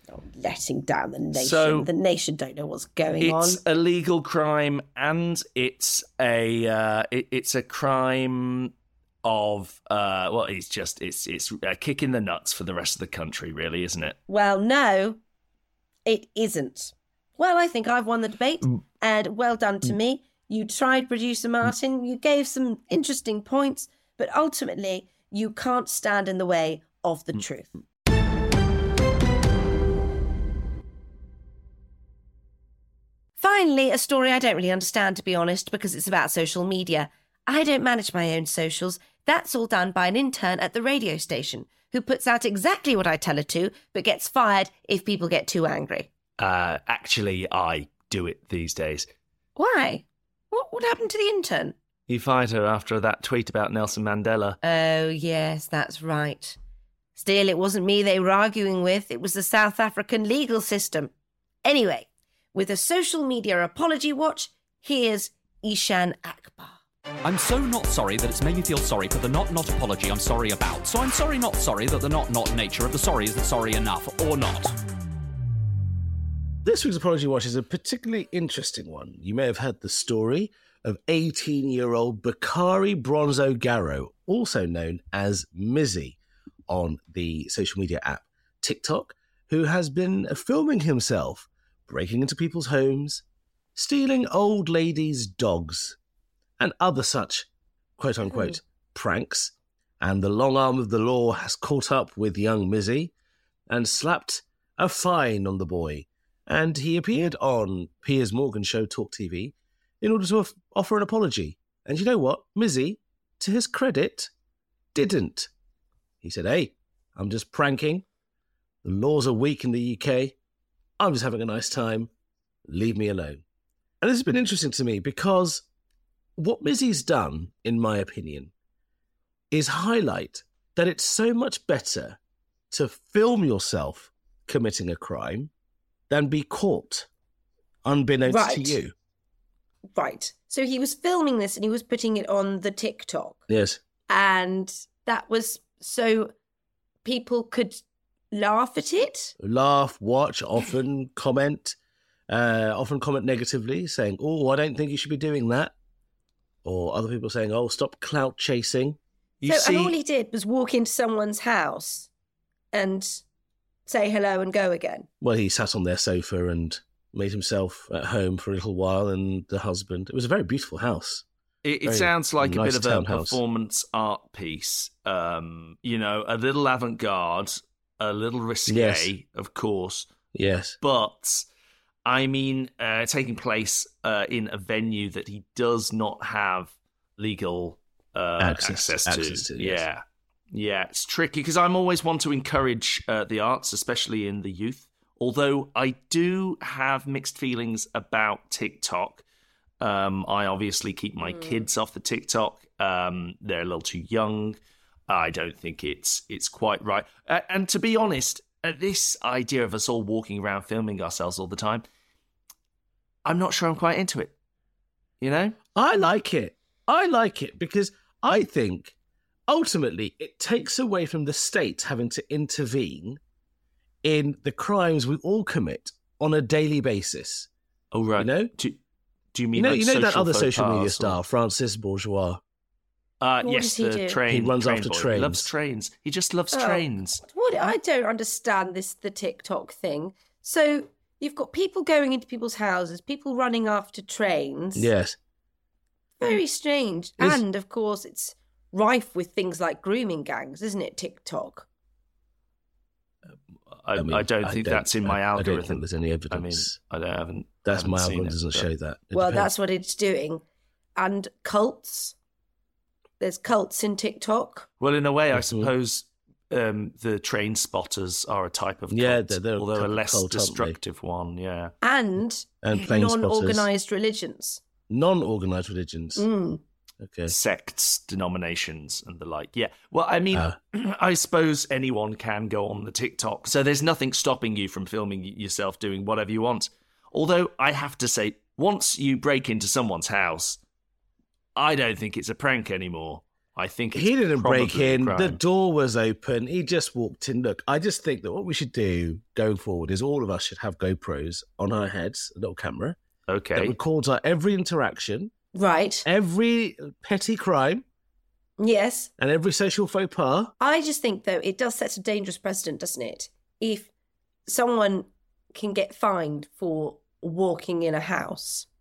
Oh, letting down the nation. So- the nation don't know what's going It's on. It's a legal crime, and it's a uh, it, it's a crime of uh, well, it's just it's it's a kick in the nuts for the rest of the country, really, isn't it? Well, no, it isn't. Well, I think I've won the debate, Mm. and well done to me. You tried, producer Martin. You gave some interesting points, but ultimately, you can't stand in the way of Mm. the truth. Finally, a story I don't really understand, to be honest, because it's about social media. I don't manage my own socials. That's all done by an intern at the radio station who puts out exactly what I tell her to, but gets fired if people get too angry. Uh, actually, I do it these days. Why? What, what happened to the intern? You fired her after that tweet about Nelson Mandela. Oh, yes, that's right. Still, it wasn't me they were arguing with, it was the South African legal system. Anyway, with a social media apology watch, here's Eshaan Akbar. I'm so not sorry that it's made me feel sorry for the not not apology I'm sorry about. So I'm sorry not sorry that the not not nature of the sorry isn't sorry enough, or not. This week's Apology Watch is a particularly interesting one. You may have heard the story of 18 year old Bakari Bronze O'Garro, also known as Mizzy on the social media app TikTok, who has been filming himself breaking into people's homes, stealing old ladies' dogs, and other such quote unquote hmm. pranks. And the long arm of the law has caught up with young Mizzy and slapped a fine on the boy and he appeared on Piers Morgan show Talk TV in order to offer an apology. And you know what? Mizzy, to his credit, didn't. He said, Hey, I'm just pranking. The laws are weak in the UK. I'm just having a nice time. Leave me alone. And this has been interesting to me because what Mizzy's done, in my opinion, is highlight that it's so much better to film yourself committing a crime than be caught unbeknownst to you. Right. So he was filming this and he was putting it on the TikTok. Yes. And that was so people could laugh at it. laugh, watch, often comment, uh, often comment negatively, saying, "Oh, I don't think you should be doing that," or other people saying, "Oh, stop clout chasing." You so, see, and all he did was walk into someone's house and say hello and go again. Well, he sat on their sofa and made himself at home for a little while, and the husband. It was a very beautiful house. It, it sounds like a bit of a townhouse. performance art piece. Um, you know, a little avant garde, a little risque, Yes. of course, Yes, but I mean, uh, taking place uh, in a venue that he does not have legal uh, Access- access, access to. to, yes. Yeah, yeah, it's tricky because I'm always one to encourage uh, the arts, especially in the youth. Although I do have mixed feelings about TikTok. Um, I obviously keep my kids off the TikTok. Um, they're a little too young. I don't think it's it's quite right. Uh, and to be honest, uh, this idea of us all walking around filming ourselves all the time, I'm not sure I'm quite into it. You know? I like it. I like it because I think ultimately it takes away from the state having to intervene in the crimes we all commit on a daily basis. Oh right. You know? Do, do you mean You know, like you know that other social media or- star, Francis Bourgeois. Uh, What yes, does he the do? train. He runs train after boy. He trains. loves trains. He just loves Oh. trains. What I don't understand this the TikTok thing. So you've got people going into people's houses, people running after trains. Yes. Very strange. Is- and of course it's rife with things like grooming gangs, isn't it, TikTok? I, I, mean, don't think that's in my I- I don't algorithm. think there's any evidence. I mean. I don't haven't. That's haven't my seen algorithm it, doesn't but- show that. It well, depends. that's what it's doing. And cults. There's cults in TikTok. Well, in a way, I suppose um, the train spotters are a type of cult, Yeah, they're- they're although a type of less cult, destructive one. Yeah. And, And plane non spotters. organized religions. non-organized religions. Mm. Okay. sects, denominations, and the like. Yeah. Well, I mean, Ah. I suppose anyone can go on the TikTok, so there's nothing stopping you from filming yourself doing whatever you want. Although I have to say, once you break into someone's house, I don't think it's a prank anymore. I think it's He didn't break in. The door was open. He just walked in. Look, I just think that what we should do going forward is all of us should have GoPros on our heads, a little camera Okay. that records our every interaction, Right. every petty crime, Yes. and every social faux pas. I just think, though, it does set a dangerous precedent, doesn't it? If someone can get fined for walking in a house.